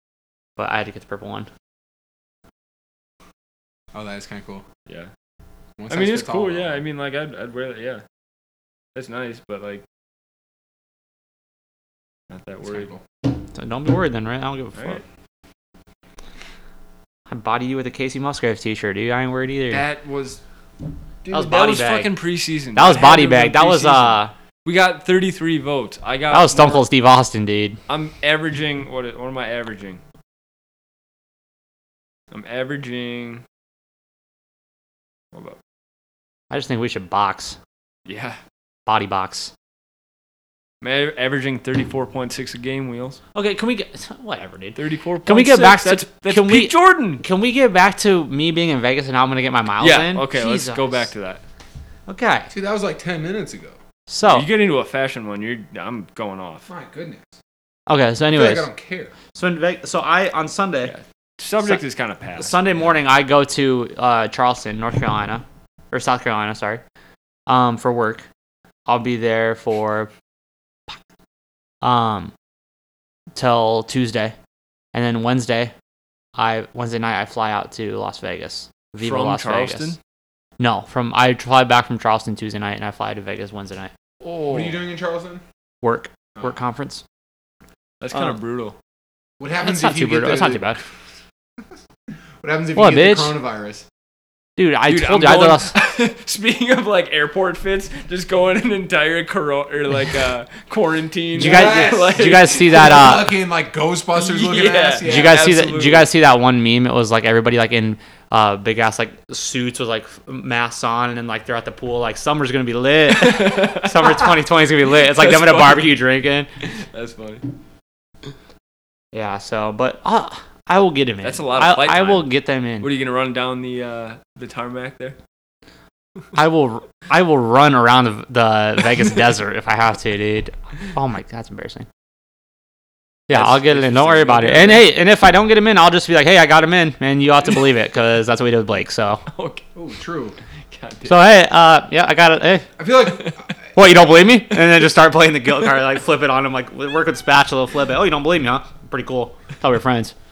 but I had to get the purple one. oh, that is kind of cool. Yeah. One I size mean, it's fits all, cool. though. Yeah. I mean, like I'd I'd wear that. Yeah. That's nice, but like, not that It's kinda worried. cool. So don't be worried then, right? I don't give a fuck. Right. I body you with a Casey Musgrave t-shirt, dude. I ain't worried either. That, That was. Dude, That was body bag. fucking preseason. was Had body to have bag. been That was preseason. uh, We got 33 votes. I got. that was Stone more- Cold Steve Austin, dude. I'm averaging. What? What am I averaging? I'm averaging. What about? I just think we should box, Yeah, body box. I'm a- averaging 34.6 a game. Wheels. Okay, can we get whatever, dude? 34. Can we get back to- That's, that's can Pete we- Jordan. Can we get back to me being in Vegas and how I'm gonna get my miles Yeah. in? Okay. Jesus. Let's go back to that. Okay, See, that was like 10 minutes ago. so You get into a fashion one, you're. I'm going off. My goodness. okay, so I feel anyways, like I don't care. so in Vegas, so I on Sunday. Yeah. Subject is kind of past. Sunday morning, I go to uh, Charleston, North Carolina, or South Carolina, sorry, um, for work. I'll be there for um till Tuesday, and then Wednesday, I Wednesday night I fly out to Las Vegas. Viva From Las Vegas. Charleston? No, from I fly back from Charleston Tuesday night, and I fly to Vegas Wednesday night. Oh, What are you doing in Charleston? Work, Oh. work conference. That's kind Um, of brutal. What That's happens not if you too get brutal. That's not too the, bad, What happens if What, you get the bitch? coronavirus? dude. I Dude, told you I'm I going- lost. Speaking of like airport fits, just going an entire coro- or like uh, quarantine. Did you guys? Yes! Like- Did you guys see that? Uh, fucking like Ghostbusters looking Yeah. ass. Yeah. Did you guys see that? Did absolutely. you guys see that one meme? It was like everybody like in uh, big ass like suits with like f- masks on, and then like they're at the pool. Like summer's gonna be lit. Summer 2020 is gonna be lit. It's like them at a That's funny. barbecue drinking. That's funny. Yeah. So, but uh, I will get him in. That's a lot of I- flight I, time. will get them in. What are you gonna run down the uh, the tarmac there? I will I will run around the, the Vegas desert if I have to, dude. Oh my god, that's embarrassing. Yeah, That's I'll get it in. Don't interesting. worry about it. And hey, and if I don't get him in, I'll just be like, hey, I got him in, and you ought to believe it because that's what we did with Blake. So, Okay. Oh, true. God damn. so hey, uh, yeah, I got it. Hey, I feel like what you don't believe me? And then just start playing the guilt card, like flip it on him, like work with spatula, flip it. Oh, you don't believe me? Huh? Pretty cool. Thought we were friends.